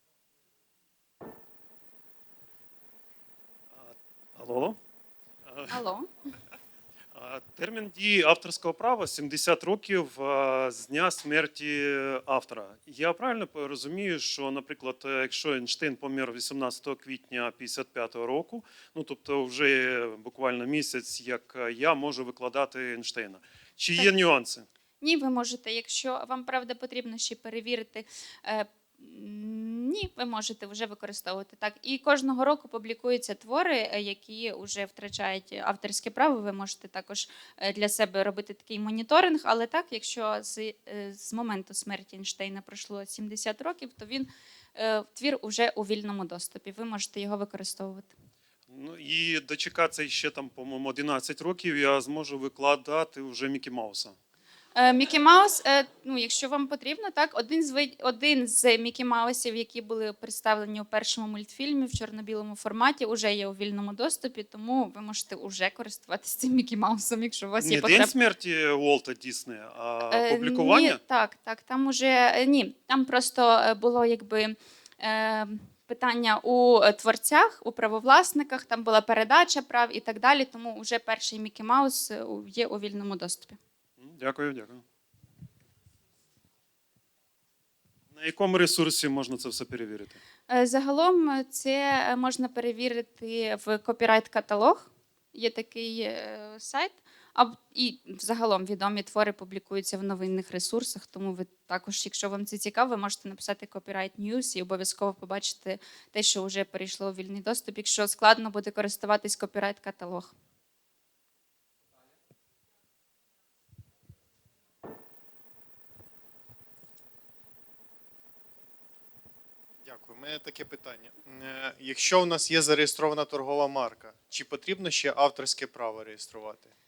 Алло. Алло. Термін дії авторського права 70 років з дня смерті автора. Я правильно розумію, що, наприклад, е, якщо Ейнштейн помер 18 квітня 55-го року, ну тобто вже буквально місяць, як е, я можу викладати Ейнштейна. Чи є Так. нюанси? Ні, ви можете, якщо вам правда потрібно ще перевірити. Ні, ви можете вже використовувати так. І кожного року публікуються твори, е, які вже втрачають авторське право. Ви можете також е, для себе робити такий моніторинг. Але так, якщо з, е, з моменту смерті Ейнштейна пройшло 70 років, то він твір уже у вільному доступі. Ви можете його використовувати. Ну і дочекатися ще там, по-моєму, 11 років я зможу викладати вже Мікі Мауса. Е, Мікі Маус, е, ну якщо вам потрібно, так один з один з Мікі Маусів, які були представлені у першому мультфільмі в чорно-білому форматі, уже є у вільному доступі, тому ви можете уже користуватися цим Мікі Маусом, якщо у вас Не є день смерті Уолта Діснея, а Е, публікування? Ні, так, так. Там уже е, ні, там просто е, було якби. Е, Питання у е, творцях, у правовласниках, там була передача прав і так далі. Тому вже перший Мікі Маус е, є у вільному доступі. Дякую, дякую. На якому ресурсі можна це все перевірити? Е, Загалом е, це е, можна перевірити в копірайт-каталог. Є такий сайт. А і загалом відомі твори публікуються в новинних ресурсах. Тому ви також, якщо вам це цікаво, ви можете написати Copyright News і обов'язково побачити те, що вже перейшло у вільний доступ. Якщо складно буде користуватись копірайт-каталог. Дякую. Мене таке питання. Е, Якщо у нас є зареєстрована торгова марка, чи потрібно ще авторське право реєструвати?